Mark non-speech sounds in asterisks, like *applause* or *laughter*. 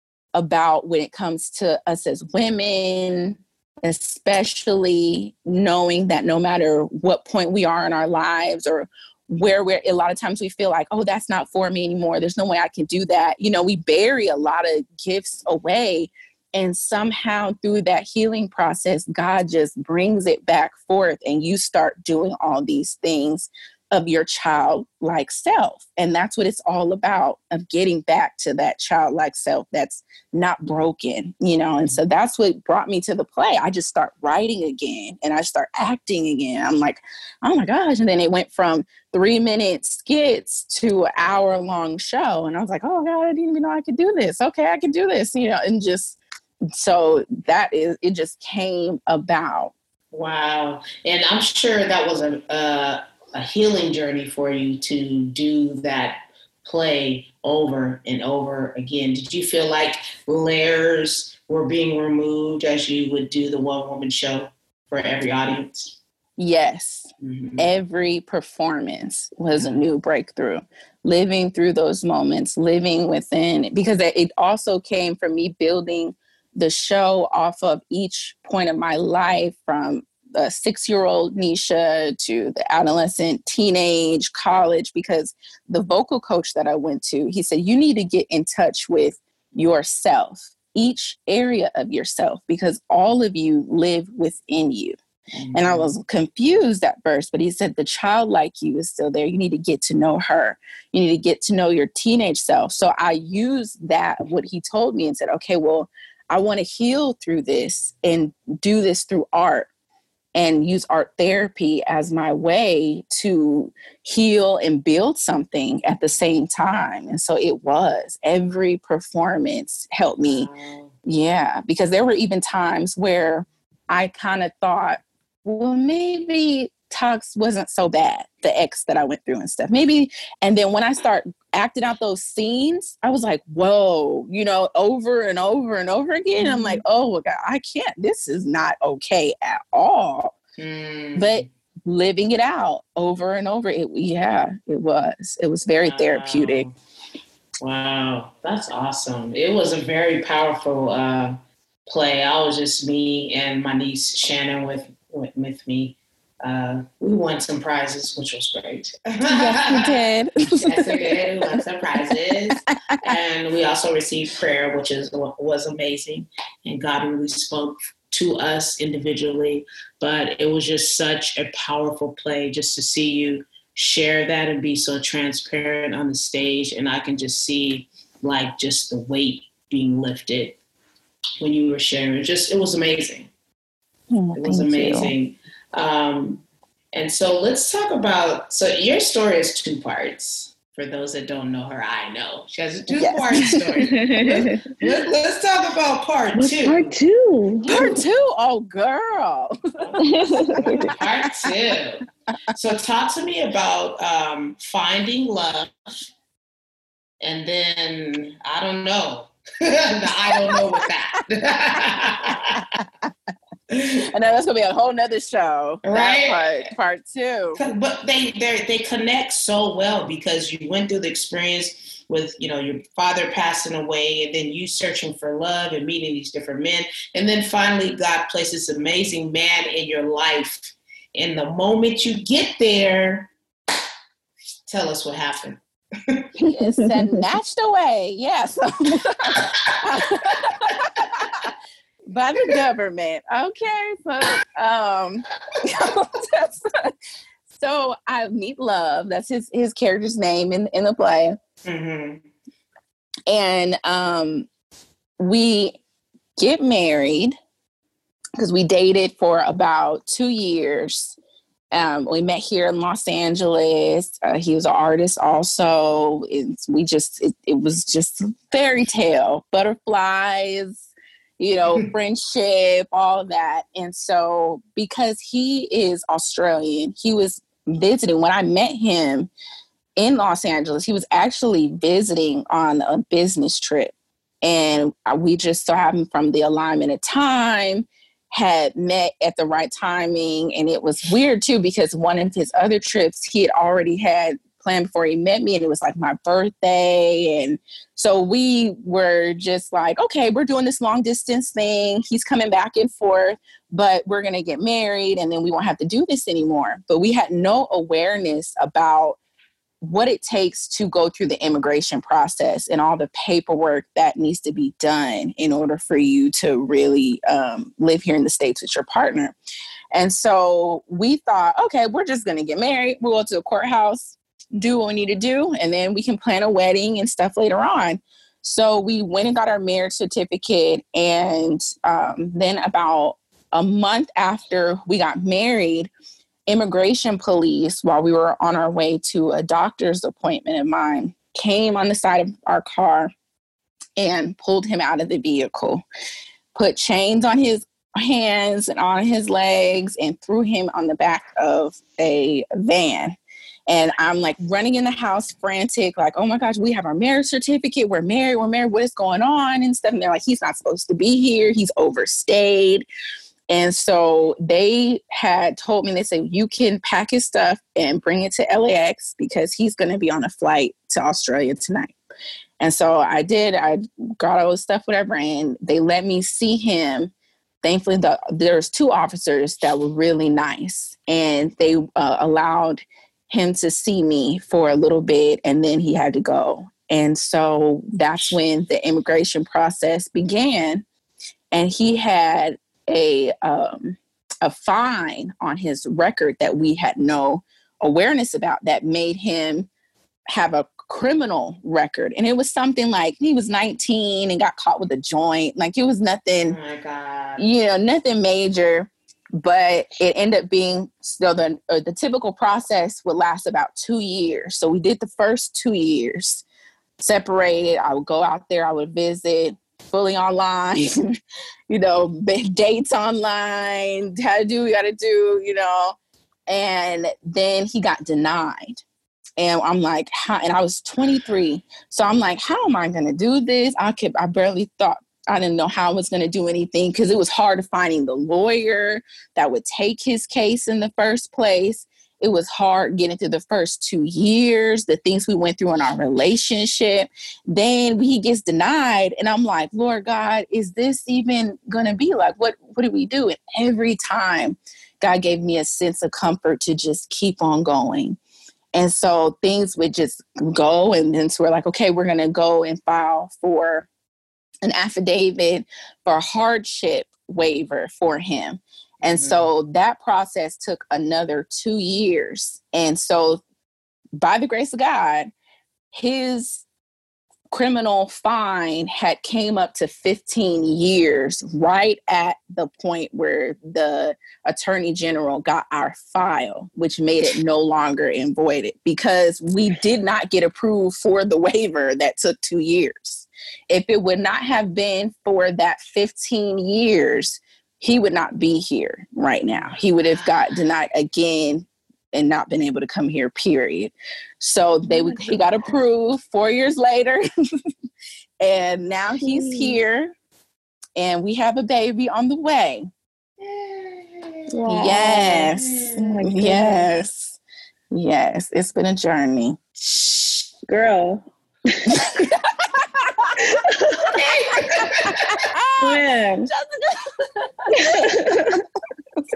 about when it comes to us as women, especially knowing that no matter what point we are in our lives or where we're a lot of times we feel like oh that's not for me anymore. There's no way i can do that. You know we bury a lot of gifts away and somehow through that healing process god just brings it back forth and you start doing all these things of your childlike self. And that's what it's all about of getting back to that childlike self that's not broken, you know. And so that's what brought me to the play. I just start writing again and I start acting again. I'm like, oh my gosh. And then it went from three minute skits to an hour long show. And I was like, oh God, I didn't even know I could do this. Okay, I can do this, you know, and just so that is it just came about. Wow. And I'm sure that was a uh a healing journey for you to do that play over and over again. Did you feel like layers were being removed as you would do the one woman show for every audience? Yes. Mm-hmm. Every performance was a new breakthrough. Living through those moments, living within, because it also came from me building the show off of each point of my life from the six year old Nisha to the adolescent, teenage, college, because the vocal coach that I went to, he said, you need to get in touch with yourself, each area of yourself, because all of you live within you. Mm-hmm. And I mm-hmm. was confused at first, but he said, the child like you is still there. You need to get to know her. You need to get to know your teenage self. So I used that, what he told me, and said, okay, well, I want to heal through this and do this through art and use art therapy as my way to heal and build something at the same time. And so it was every performance helped me. Yeah, because there were even times where I kind of thought, well, maybe talks wasn't so bad the ex that i went through and stuff maybe and then when i start acting out those scenes i was like whoa you know over and over and over again mm-hmm. i'm like mm-hmm. oh god i can't this is not okay at all mm. but living it out over and over it yeah it was it was very wow. therapeutic wow that's awesome it was a very powerful uh play i was just me and my niece shannon with with, with me uh, we won some prizes, which was great. Yes, we did. *laughs* yes, we did. We won some prizes, and we also received prayer, which is was amazing. And God really spoke to us individually, but it was just such a powerful play just to see you share that and be so transparent on the stage, and I can just see like just the weight being lifted when you were sharing. Just it was amazing. Oh, it was amazing. You. Um, and so let's talk about. So your story is two parts. For those that don't know her, I know she has a two-part yes. story. *laughs* let's, let's, talk about part What's two. Part two. Part two. Oh, girl. *laughs* part two. So talk to me about um, finding love, and then I don't know. *laughs* I don't know with that. And then that's gonna be a whole nother show. Right. Part, part two. But they they connect so well because you went through the experience with you know your father passing away and then you searching for love and meeting these different men and then finally god places this amazing man in your life and the moment you get there tell us what happened it's *laughs* snatched away yes *laughs* *laughs* by the government okay so um *laughs* so i meet love that's his his character's name in in the play mm-hmm. and um we get married because we dated for about two years um, we met here in Los Angeles. Uh, he was an artist also. It's, we just, it, it was just fairy tale, butterflies, you know, *laughs* friendship, all that. And so, because he is Australian, he was visiting when I met him in Los Angeles. He was actually visiting on a business trip. And we just so happened from the alignment of time had met at the right timing. And it was weird too, because one of his other trips, he had already had planned before he met me, and it was like my birthday. And so we were just like, okay, we're doing this long distance thing. He's coming back and forth, but we're going to get married and then we won't have to do this anymore. But we had no awareness about what it takes to go through the immigration process and all the paperwork that needs to be done in order for you to really um, live here in the States with your partner. And so we thought, okay, we're just going to get married. We'll go to a courthouse, do what we need to do, and then we can plan a wedding and stuff later on. So we went and got our marriage certificate. And um, then about a month after we got married, immigration police, while we were on our way to a doctor's appointment of mine, came on the side of our car and pulled him out of the vehicle, put chains on his hands and on his legs, and threw him on the back of a van. And I'm like running in the house frantic, like, oh my gosh, we have our marriage certificate. We're married. We're married. What is going on? And stuff. And they're like, he's not supposed to be here. He's overstayed. And so they had told me, they said, you can pack his stuff and bring it to LAX because he's going to be on a flight to Australia tonight. And so I did. I got all his stuff, whatever, and they let me see him. Thankfully, the, there's two officers that were really nice, and they uh, allowed him to see me for a little bit, and then he had to go. And so that's when the immigration process began. And he had a um, a fine on his record that we had no awareness about that made him have a criminal record and it was something like he was 19 and got caught with a joint like it was nothing oh you know nothing major but it ended up being so the uh, the typical process would last about two years so we did the first two years separated i would go out there i would visit fully online, *laughs* you know, dates online, how to do, you got to do, you know. And then he got denied. And I'm like, how, and I was 23. So I'm like, how am I going to do this? I could, I barely thought, I didn't know how I was going to do anything because it was hard finding the lawyer that would take his case in the first place it was hard getting through the first two years, the things we went through in our relationship. Then he gets denied, and I'm like, Lord God, is this even gonna be like what what do we do? And every time God gave me a sense of comfort to just keep on going. And so things would just go, and then so we're like, okay, we're gonna go and file for an affidavit for a hardship waiver for him. And mm-hmm. so that process took another two years. And so, by the grace of God, his criminal fine had came up to 15 years right at the point where the attorney general got our file which made it no longer and voided because we did not get approved for the waiver that took 2 years if it would not have been for that 15 years he would not be here right now. He would have got denied again and not been able to come here, period. So they he got approved four years later. *laughs* and now he's here and we have a baby on the way. Wow. Yes. Oh yes. Yes. It's been a journey. Girl, *laughs*